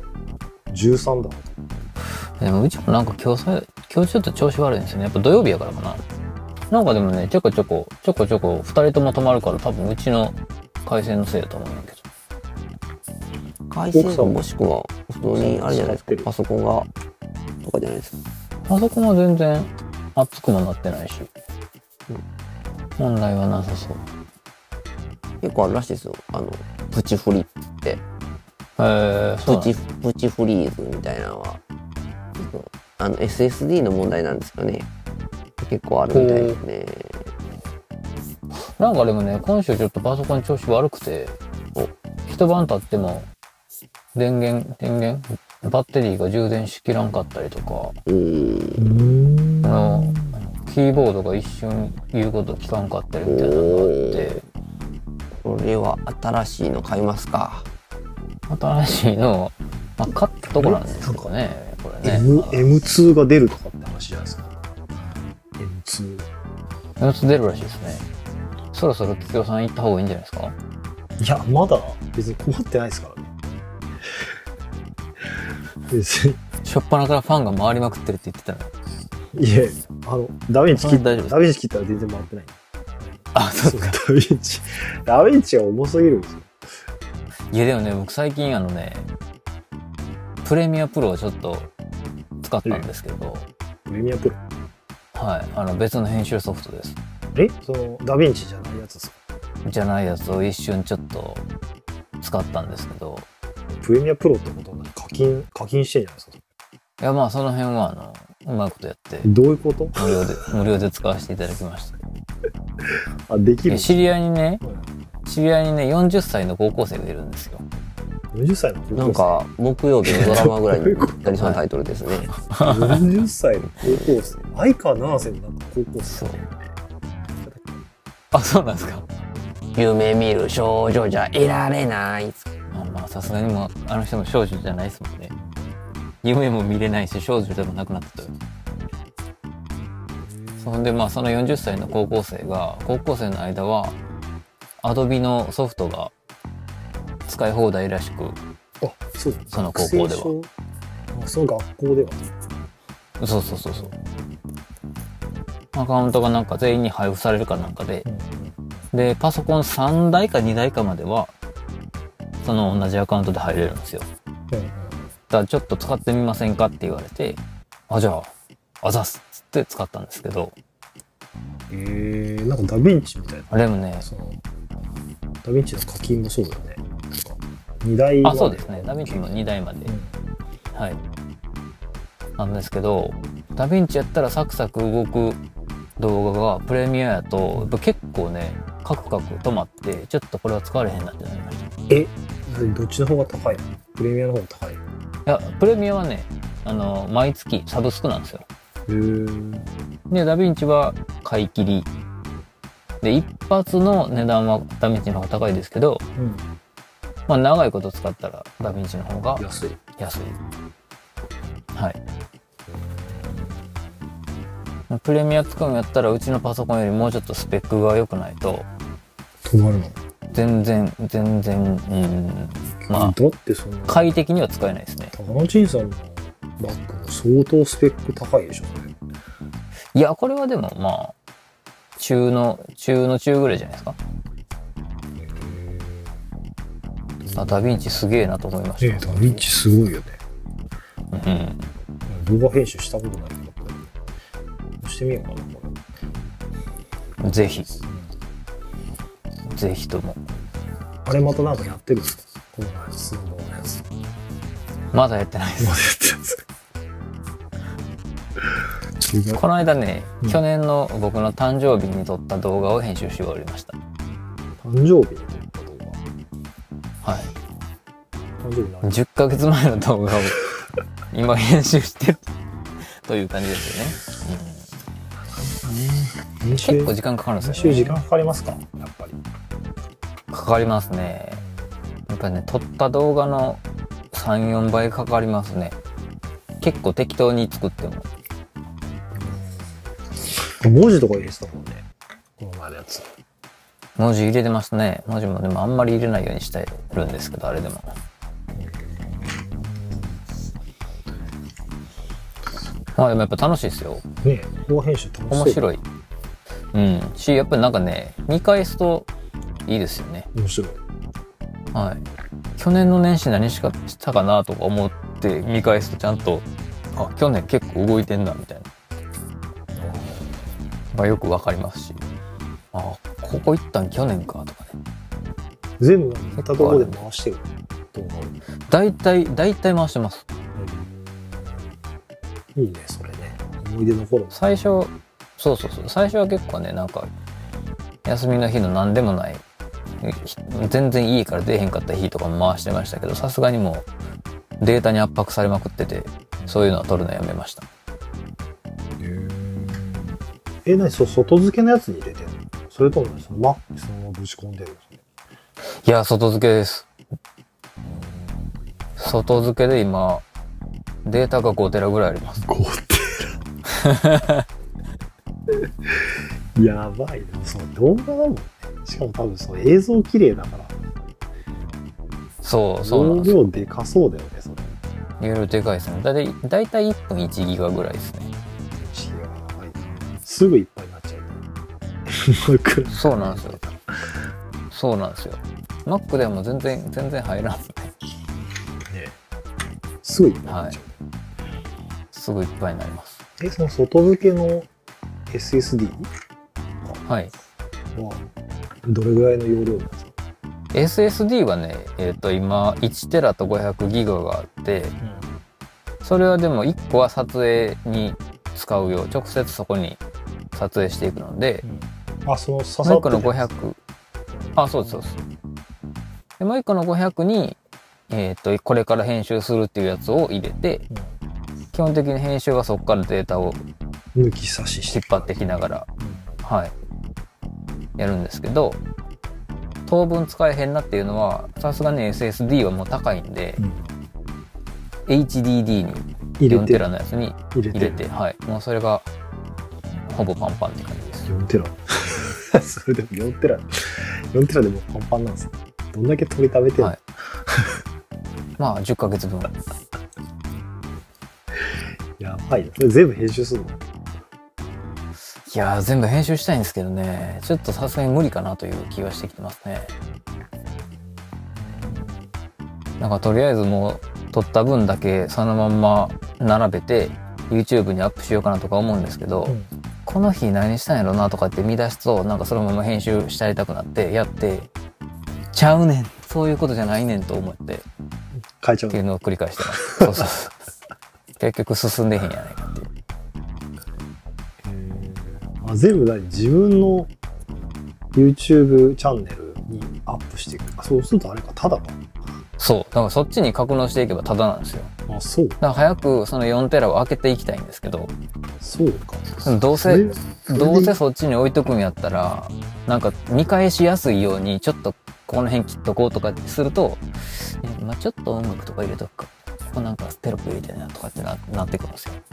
た。13だ。でもうちもなんか今日さ今日ちょっと調子悪いんですよねやっぱ土曜日やからかななんかでもねちょこちょこちょこちょこ2人とも泊まるから多分うちの回線のせいだと思うんだけ回線奥さんももしくは、普通にあれじゃないですか、パソコンが、とかじゃないですか。どパソコンは全然熱くもなってないし、問題はなさそう結構あるらしいですよ。あの、プチフリって。えー、そうプなんだチ、プチフリーズみたいなのは、あの、SSD の問題なんですかね。結構あるみたいですね。なんかでもね今週ちょっとパソコン調子悪くてお一晩経っても電源電源バッテリーが充電しきらんかったりとかうん。うんあのキーボードが一瞬言うこと聞かんかったりみたいなのがあってこれは新しいの買いますか。新しいのを、まあ、買ったとこなんですかねこれね M、M2 が出るとかって話じゃないですか。M2。 4つ出るらしいですねそろそろ桔梗さん行った方がいいんじゃないですかいや、まだ別に困ってないですからね。別に。初っ端からファンが回りまくってるって言ってたのいえ、あの、ダヴィンチ切っそれ大丈夫ですダヴィンチ切ったら全然回ってない。あそうダヴィンチ、ダヴィンチは重すぎるんですよ。いやでもね僕最近あのねプレミアプロをちょっと使ったんですけど、プレミアプロ。はいあの別の編集ソフトですえその、ダヴィンチじゃないやつですかじゃないやつを一瞬ちょっと使ったんですけどプレミアプロってことは何課金、課金してんじゃないですかいやまあその辺はあのうまいことやってどういうこと無料で無料で使わせていただきましたあ、できるで。知り合いにねはい、知り合いにね、40歳の高校生がいるんですよ。 40歳の高校生なん、か、木曜日のドラマぐらいになりそうなタイトルで すね。 40歳の高校生。相川七瀬になった高校生。そう。あ、そうなんですか。夢見る少女じゃいられない。まあまあ、さすがにもう、あの人も少女じゃないですもんね。夢も見れないし、少女でもなくなったと。そんで、まあ、その40歳の高校生が、高校生の間は、アドビのソフトが使い放題らしく、あ、そうその高校ではは。あその学校では。そうそうそうそう。アカウントがなんか全員に配布されるかなんかで、で、パソコン3台か2台かまでは、その同じアカウントで入れるんですよ。だからちょっと使ってみませんかって言われて、あ、じゃあ、あざっすっつって使ったんですけど、えー、なんかダヴィンチみたいな。あれもね、そのダヴィンチの課金もそうだよね。なんか二台あ、そうですね、ダヴィンチの2台までう。んはい。なんですけど、ダヴィンチやったらサクサク動く動画がプレミアやと、やっぱ結構ね、カクカク止まって、ちょっとこれは使われへんなってなりました。どっちの方が高いのプレミアの方が高いのいや、プレミアはね、あの、毎月サブスクなんですよ。へーで、ダヴィンチは買い切り。で、一発の値段はダヴィンチの方が高いですけど、うん、まあ長いこと使ったらダヴィンチの方が安い。安い。はい。プレミア使うんやったらうちのパソコンよりもうちょっとスペックが良くないと、止まるの全然、全然、うん、まあ、だってその、快適には使えないですね。タナチンさんのバッグも相当スペック高いでしょ、ね、いや、これはでもまあ、中の、中の中ぐらいじゃないですか。あダヴィンチすげえなと思いました。ダヴィンチすごいよね。うん。動画編集したことないけど、押してみようかな、これ。ぜひ。ぜひとも。あれまたなんかやってるんですかこの前、スノボのやつ。ままだやってないです。だやってるんですかこの間ね、うん去年の僕の誕生日に撮った動画を編集し終わりました。誕生日の動画。はい。誕生日何10ヶ月前の動 画を今編集してるという感じですよね。編結集構時間かかるん編ですよ、集ね。時間かかりますかやっぱり。かかりますね。やっぱね、撮った動画の3、4倍かかりますね。結構適当に作っても。文字とか入れてたもんね。この前のやつ。文字入れてますね。文字もでもあんまり入れないようにしてるんですけど、あれでも。まあでもやっぱ楽しいですよ。ね動画編集楽しい。面い。白い。うん。し、やっぱりなんかね、見返すといいですよね。面白い。はい。去年の年始何しかしたかなとか思って見返すとちゃんと、あ、去年結構動いてんだみたいな。まあよくわかりますし。あ、ここ行ったん去年かとかね。全部見たところで回してる動画を大体、大体回してます。いいねそれね思い出残る最初、そうそうそう。最初は結構ね、なんか、休みの日の何でもない、ひ全然家から出えへんかった日とかも回してましたけど、さすがにもうデータに圧迫されまくってて、そういうのは取るのやめました。え何そ外付けのやつに入れてるのそれともねそのマックにそのままぶち込んでるのいや、外付けです。外付けで今、データが5テラぐらいあります。ゴテラやばいねその動画だもんねしかも多分その映像綺麗だからそう、そうなん容ですよ。量でかそうだよねそれいろいろでかいですね。だいたい、だいたい1分1ギガぐらいですね。やばいなすぐいっぱいになっ ちゃうねマックそうなんですよ。そうなんですよ。Mac でも全然、全然入らんすね。ねすぐいっぱいになっちゃう、すぐいっぱいになります。えその外付けの SSD はい。はどれぐらいの容量なんですか SSD はね、えっ、と、今、1テラと500ギガがあって、それはでも1個は撮影に使うよう、直接そこに撮影していくので、あ、その刺さもう一って個のるやつ。 500あそうですそうですでもう一個の500に、えー、とこれから編集するっていうやつを入れて、基本的に編集はそこからデータを抜き差しして引っ。張ってきながら、はい、やるんですけど当分使えへんなっていうのはさすがに SSD はもう高いんで、うん HDD に入れ4テて、ラのやつに入れ入て。れて、はい、もうそれがほぼパンパンって感じです4テラ。 それでも4テラ。4テラでもパンパンなんですねどんだけ鳥食べてるの、はいまあ10ヶ月分やばいよ。それ全部編集するのいやー全部編集したいんですけどねちょっとさすがに無理かなという気はしてきてますねなんかとりあえずもう撮った分だけそのまんま並べて YouTube にアップしようかなとか思うんですけど、うんこの日何したんやろなとかって見出すとなんかそのまま編集したりたくなってやってちゃうねんそういうことじゃないねんと思って変えちゃうってのいうのを繰り返してます。そうそうそう結局進んでへんやないかっていう。あ全部何自分の YouTube チャンネルにアップしていく。あそうするとあれか、ただか。そう。だからそっちに格納していけばタダなんですよ。あ、そう、だから早くその4テラを開けていきたいんですけど、そうか。どうそれせ、どうせそっちに置いとくんやったら、なんか見返しやすいようにちょっとこの辺切っとこうとかってすると、えまあ、ちょっと音楽とか入れとくか。ここなんかテロップ入れてなとかってななってくるんですよ。